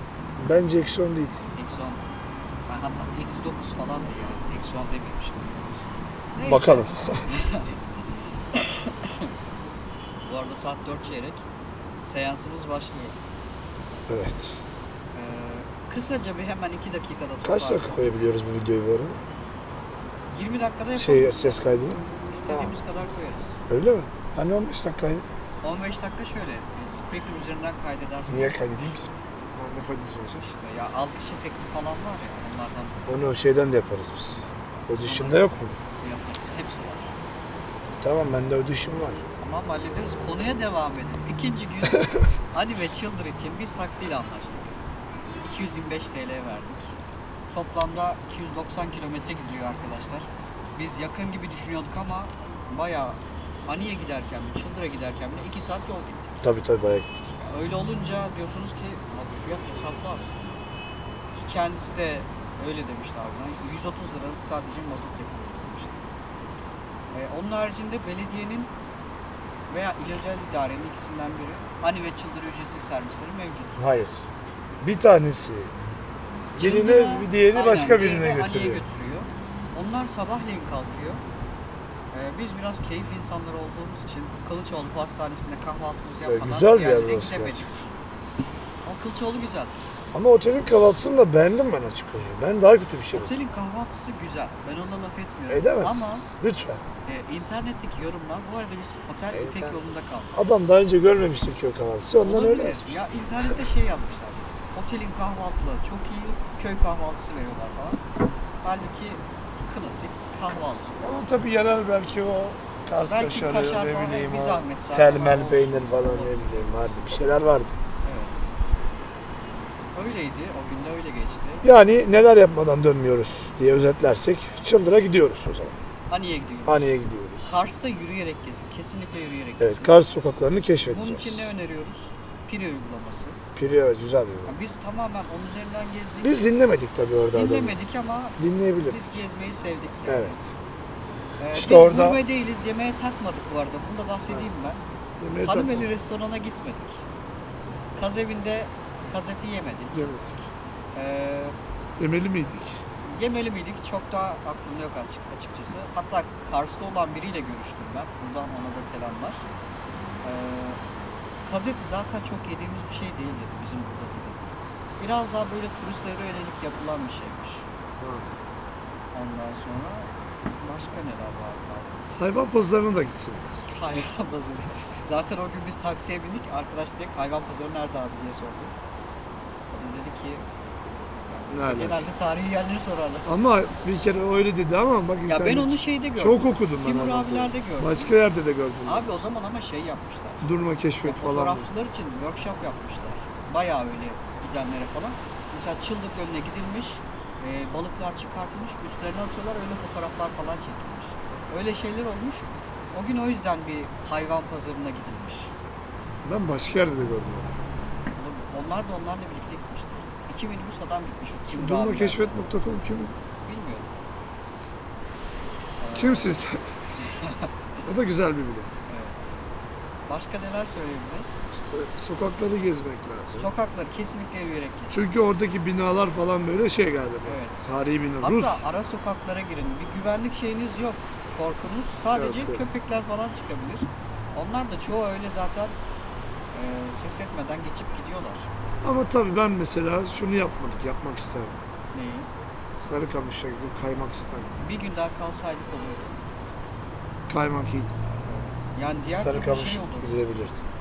Bence eksi on değil. Eksi on. Ben hatta eksi dokuz falan diye yani. Eksi on demeyeyim şimdi. Neyse. Bakalım. Bu arada saat dört çeyrek. Seansımız başlıyor. Evet. Ee, kısaca bir hemen iki dakikada toparlayalım. Kaç dakika koyabiliyoruz bu videoyu bu arada? 20 dakikada yapalım. Şey ses kaydını. İstediğimiz kadar koyarız. Öyle mi? Hani 15 dakikaydı. 15 dakika şöyle, e, Spreaker üzerinden kaydedersiniz. Niye kaydedeyim ki? Ben ne faydası olacak? İşte ya alkış efekti falan var ya onlardan Onu şeyden de yaparız biz. Audition'da yok mu? da yaparız. Hepsi var. Tamam bende audition var. Tamam hallederiz. Konuya devam edelim. İkinci gün Ani ve Çıldır için biz taksiyle anlaştık. 225 TL verdik. Toplamda 290 kilometre gidiliyor arkadaşlar. Biz yakın gibi düşünüyorduk ama bayağı Ani'ye giderken mi, Çıldır'a giderken bile 2 saat yol gittik. Tabii tabii bayağı gittik. Ya Öyle olunca diyorsunuz ki "Ulan bu fiyat hesaplı aslında. Ki kendisi de öyle demişti abi. 130 liralık sadece mazot yakıyoruz demişti. Ee, onun haricinde belediyenin veya il özel idarenin ikisinden biri ani ve çıldır ücretsiz servisleri mevcut. Hayır. Bir tanesi birine Çıldır'a- bir diğeri Aynen, başka diğeri de birine Ani'ye götürüyor. götürüyor. Onlar sabahleyin kalkıyor. Ee, biz biraz keyif insanları olduğumuz için Kılıçoğlu Pastanesi'nde kahvaltımızı Ee, yapmadan güzel bir yer yerlere burası gidemedik. O Kılıçoğlu güzel. Ama otelin kahvaltısını da beğendim ben açıkçası. Ben daha kötü bir şey buldum. Otelin kahvaltısı güzel. Ben ona laf etmiyorum. Ama Edemezsiniz. Lütfen. e, internetteki yorumlar bu arada biz Hotel E, İpek internet- yolunda kaldık. Adam daha önce görmemişti köy kahvaltısı. Ondan Olabilir. öyle yazmış. Ya internette şey yazmışlar. Otelin kahvaltıları çok iyi. Köy kahvaltısı veriyorlar falan. Halbuki klasik kahvaltı. Ama tabii yerel belki o Kars Belki kaşarı kaşar ne falan, bileyim bir abi. zahmet zaten var Telmel olsun. peynir falan ne bileyim vardı. Bir şeyler vardı. Evet. Öyleydi. O gün de öyle geçti. Yani neler yapmadan dönmüyoruz diye özetlersek Çıldır'a gidiyoruz o zaman. Hani'ye gidiyoruz. Hane'ye gidiyoruz. Kars'ta yürüyerek gezin. Kesinlikle yürüyerek Evet, gezin. Kars sokaklarını Bunun keşfedeceğiz. için ne öneriyoruz? Pire uygulaması. Piri evet güzel bir yol. Yani biz tamamen onun üzerinden gezdik. Biz dinlemedik tabii orada adamı. Dinlemedik ama Dinleyebiliriz. biz gezmeyi sevdik. yani. Evet. Ee, İşte biz orada- gurme değiliz, yemeğe takmadık bu arada. Bunu da bahsedeyim ben. Yemeğe Hanımeli E, takma- restorana gitmedik. Kaz evinde kazeti yemedik. Yemedik. Ee, Yemeli miydik? yemeli miydik? Çok da aklımda yok açık, açıkçası. Hatta Kars'ta olan biriyle görüştüm ben. Buradan ona da selamlar. Ee, kazeti zaten çok yediğimiz bir şey değil dedi bizim burada da dedi. Biraz daha böyle turistlere yönelik yapılan bir şeymiş. Ondan sonra başka neler vardı abi? Hayvan pazarına da gitsinler. Hayvan pazarı. Zaten o gün biz taksiye bindik. Arkadaş direkt hayvan pazarı nerede abi diye sordu. O da dedi ki Nerede? genelde tarihi yerleri sorarlar. Ama bir kere öyle dedi ama bak Ya ben onu şeyde gördüm. Çok okudum ben Timur ama. abilerde gördüm. Başka yerde de gördüm. Abi o zaman ama şey yapmışlar. Durma keşfet falan. Fotoğrafçılar için workshop yapmışlar. Bayağı öyle gidenlere falan. Mesela çıldık önüne gidilmiş, e, balıklar çıkartılmış, üstlerine atıyorlar, öyle fotoğraflar falan çekilmiş. Öyle şeyler olmuş. O gün o yüzden bir hayvan pazarına gidilmiş. Ben başka yerde de gördüm. onu. Onlar da onlarla birlikte gitmiştir. İki minibüs adam gitmiş o Timur Durma abiler. keşfet.com kim? Bilmiyorum. Ee, Kimsin sen? o da güzel bir bilim. Evet. Başka neler söyleyebiliriz? İşte sokakları gezmek lazım. Sokakları kesinlikle yürüyerek geçin. Çünkü oradaki binalar falan böyle şey galiba. Evet. Tarihi bina. Hatta Rus. ara sokaklara girin. Bir güvenlik şeyiniz yok. Korkunuz. Sadece Yok, yok. köpekler falan çıkabilir. Onlar da çoğu öyle zaten e, ses etmeden geçip gidiyorlar. Ama tabii ben mesela şunu yapmadık. Yapmak isterdim. Neyi? Sarıkamış'a gidip kaymak isterdim. Bir gün daha kalsaydık olurdu. Kaymak iyiydi. Evet. Yani diğer türlü bir Sarıkamış şey olurdu. gidebilirdim.